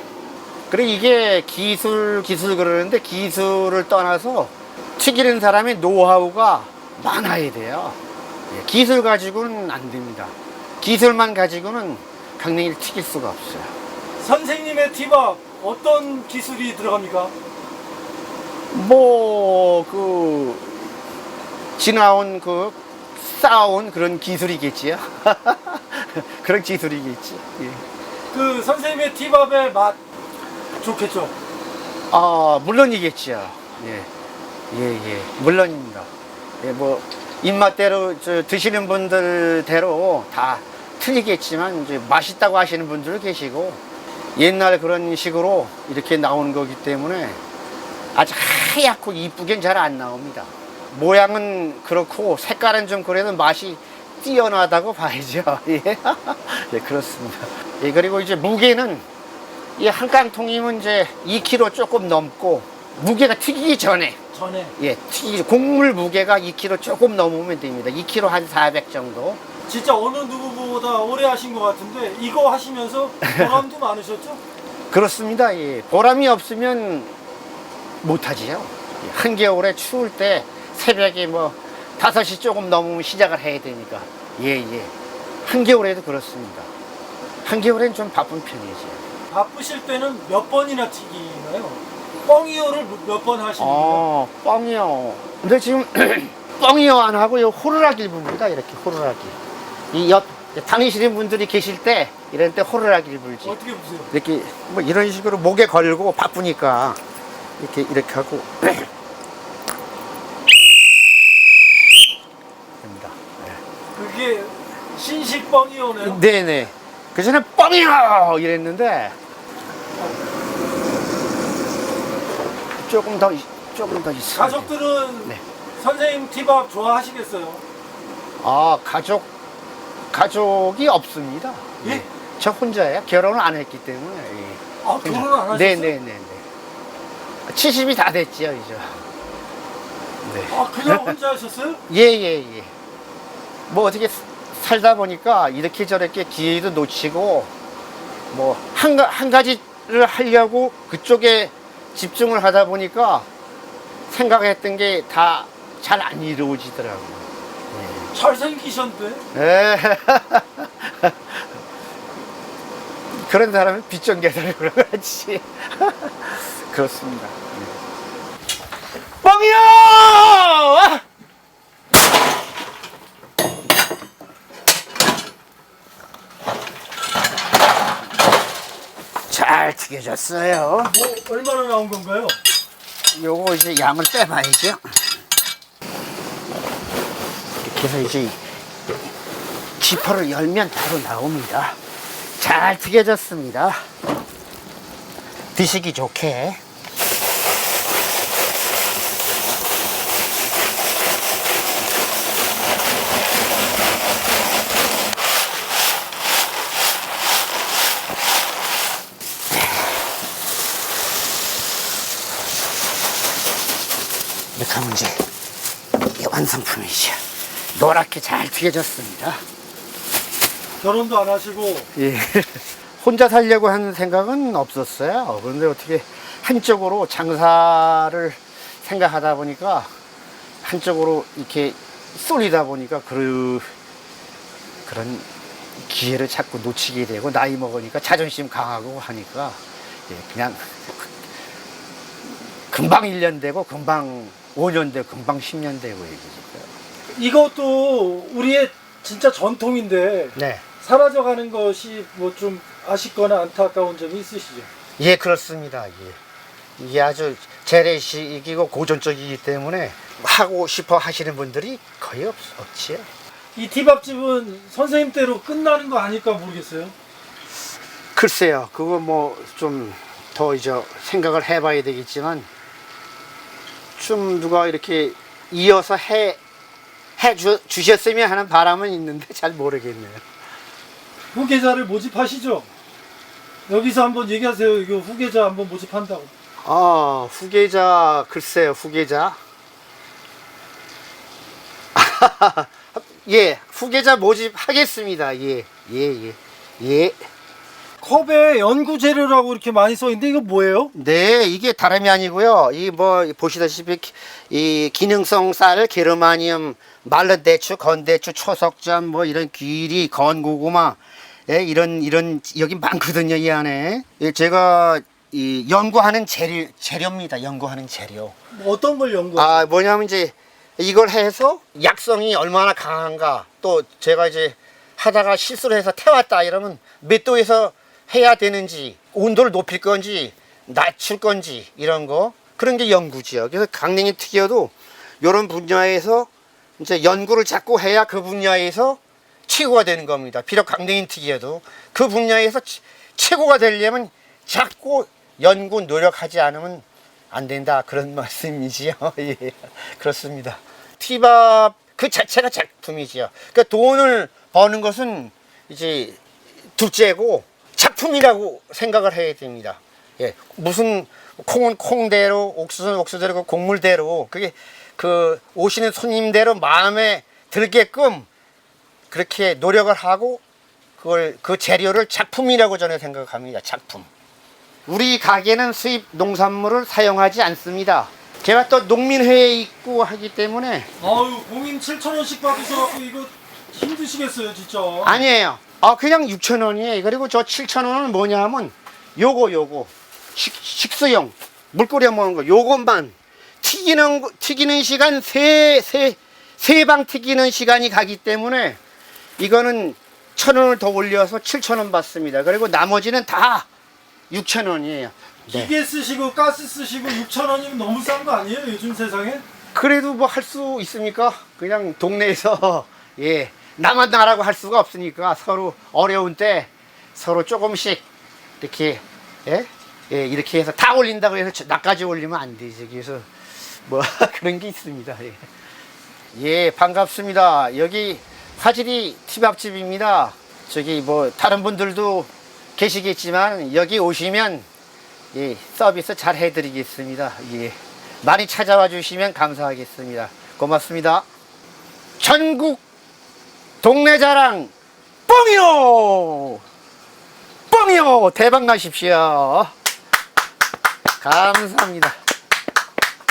그리고 이게 기술, 기술 그러는데 기술을 떠나서 튀기는 사람의 노하우가 많아야 돼요. 예, 기술 가지고는 안 됩니다. 기술만 가지고는 강냉이를 튀길 수가 없어요. 선생님의 티밥 어떤 기술이 들어갑니까? 뭐, 그, 지나온 그, 쌓아온 그런 기술이겠지요. 그런 기술이겠지. 예. 그 선생님의 티밥의 맛 좋겠죠? 아, 물론이겠죠. 예. 예, 예. 물론입니다. 예, 뭐, 입맛대로 저 드시는 분들대로 다 틀리겠지만, 이제 맛있다고 하시는 분들 계시고, 옛날 그런 식으로 이렇게 나오는 거기 때문에 아주 하얗고 이쁘겐 잘안 나옵니다. 모양은 그렇고, 색깔은 좀 그래도 맛이 뛰어나다고 봐야죠. 예. 예, 그렇습니다. 예, 그리고 이제 무게는 이 한 깡통이면 이제 2kg 조금 넘고 무게가 튀기기 전에 전에 예 튀기 곡물 무게가 2kg 조금 넘으면 됩니다. 2kg 한 400 정도. 진짜 어느 누구보다 오래 하신 것 같은데 이거 하시면서 보람도 많으셨죠? 그렇습니다. 예. 보람이 없으면 못하지요. 예, 한겨울에 추울 때 새벽에 뭐 5시 조금 넘으면 시작을 해야 되니까 예 예. 한겨울에도 그렇습니다. 한겨울엔 좀 바쁜 편이죠. 바쁘실 때는 몇 번이나 튀기나요? 뻥이어를 몇 번 하시는 거예요? 어, 뻥이요. 근데 지금 뻥이요 안 하고 요. 호루라기를 붑니다. 이렇게 호루라기. 이 옆, 다니시는 분들이 계실 때 이럴 때 호루라기를 불지. 어떻게 보세요? 이렇게 뭐 이런 식으로 목에 걸고 바쁘니까 이렇게 이렇게 하고 됩니다. 그게 신식 뻥이 오네요. 네네. 그 전에 뻥이요 이랬는데 조금 더 있- 조금 더 있어. 가족들은 네. 선생님 티밥 좋아하시겠어요? 아 가족 가족이 없습니다. 예? 저 혼자예요. 결혼을 안 했기 때문에. 예. 아, 결혼 안 하셨어요? 네네네. 70이 다 됐지요 이제. 네. 아, 그냥 혼자 하셨어요? 예 예 예. 뭐 어떻게 스- 살다 보니까 이렇게 저렇게 기회도 놓치고 뭐 한 한 가지를 하려고 그쪽에 집중을 하다 보니까 생각했던 게 다 잘 안 이루어지더라고요. 잘생기셨는데? 예. 그런 사람은 빚정계산을 그러지. 그렇습니다. 뻥이요! 잘 튀겨졌어요. 뭐, 얼마나 나온 건가요? 요거 이제 양을 빼봐야죠. 이렇게 해서 이제 지퍼를 열면 바로 나옵니다. 잘 튀겨졌습니다. 드시기 좋게 하면 이제 이게 완성품이죠. 노랗게 잘 튀겨졌습니다. 결혼도 안 하시고 예. 혼자 살려고 하는 생각은 없었어요. 그런데 어떻게 한쪽으로 장사를 생각하다 보니까 한쪽으로 이렇게 쏠리다 보니까 그, 그런 기회를 자꾸 놓치게 되고 나이 먹으니까 자존심 강하고 하니까 예, 그냥 금방 1년 되고 금방 5년 되고 금방 10년 되고 얘기죠. 이것도 우리의 진짜 전통인데 네. 사라져가는 것이 뭐 좀 아쉽거나 안타까운 점이 있으시죠? 예, 그렇습니다. 예. 이게 아주 재래식이고 고전적이기 때문에 하고 싶어 하시는 분들이 거의 없, 없지요. 이 티밥집은 선생님 때로 끝나는 거 아닐까 모르겠어요. 글쎄요, 그거 뭐 좀 더 이제 생각을 해봐야 되겠지만 좀 누가 이렇게 이어서 해, 해 주, 주셨으면 하는 바람은 있는데 잘 모르겠네요. 후계자를 모집하시죠? 여기서 한번 얘기하세요. 이거 후계자 한번 모집한다고. 아, 후계자, 글쎄요, 후계자. 예, 후계자 모집하겠습니다. 예, 예, 예. 예. 컵에 연구 재료라고 이렇게 많이 써 있는데 이거 뭐예요? 네, 이게 다름이 아니고요. 이 뭐 보시다시피 기- 이 기능성 쌀, 게르마늄, 말른 대추, 건대추, 초석전 뭐 이런 귀리, 건고구마 예, 이런 이런 여기 많거든요, 이 안에. 예, 제가 이 연구하는 재료 재료입니다. 연구하는 재료. 뭐 어떤 걸 연구해요? 아, 뭐냐면 이제 이걸 해서 약성이 얼마나 강한가 또 제가 이제 하다가 실수를 해서 태웠다 이러면 몇 도에서 해야 되는지 온도를 높일 건지 낮출 건지 이런 거 그런 게 연구지요. 그래서 강냉이 특이어도 이런 분야에서 이제 연구를 자꾸 해야 그 분야에서 최고가 되는 겁니다. 비록 강냉이 특이어도 그 분야에서 치- 최고가 되려면 자꾸 연구 노력하지 않으면 안 된다 그런 말씀이지요. 예, 그렇습니다. 티밥 그 자체가 작품이지요. 그러니까 돈을 버는 것은 이제 둘째고 작품이라고 생각을 해야 됩니다. 예, 무슨 콩은 콩대로, 옥수수는 옥수수대로, 그 곡물대로 그게 그 오시는 손님대로 마음에 들게끔 그렇게 노력을 하고 그걸 그 재료를 작품이라고 저는 생각합니다. 작품. 우리 가게는 수입 농산물을 사용하지 않습니다. 제가 또 농민회에 있고 하기 때문에 아유 공인 7천 원씩 받으셔갖고 이거 힘드시겠어요 진짜. 아니에요. 아 그냥 6천 원이에요. 그리고 저 7천 원은 뭐냐면 요거 요거 식, 식수용 물 끓여 먹는 거 요것만 튀기는 거- 튀기는 시간 세세 세 방 튀기는 시간이 가기 때문에 이거는 천 원을 더 올려서 7천 원 받습니다. 그리고 나머지는 다 6천 원이에요. 네. 기계 쓰시고 가스 쓰시고 6천 원이면 너무 싼 거 아니에요? 요즘 세상에? 그래도 뭐 할 수 있습니까? 그냥 동네에서 예 나만 나라고 할 수가 없으니까 서로 어려운 때 서로 조금씩 이렇게 예, 예 이렇게 해서 다 올린다고 해서 저- 나까지 올리면 안 되지. 그래서 뭐 그런 게 있습니다. 예. 예 반갑습니다. 여기 화질이 티밥집입니다. 저기 뭐 다른 분들도 계시겠지만 여기 오시면 예, 서비스 잘 해드리겠습니다. 예. 많이 찾아와 주시면 감사하겠습니다. 고맙습니다. 전국 동네 자랑 뻥이요! 뻥이요! 대박 나십시오. 감사합니다.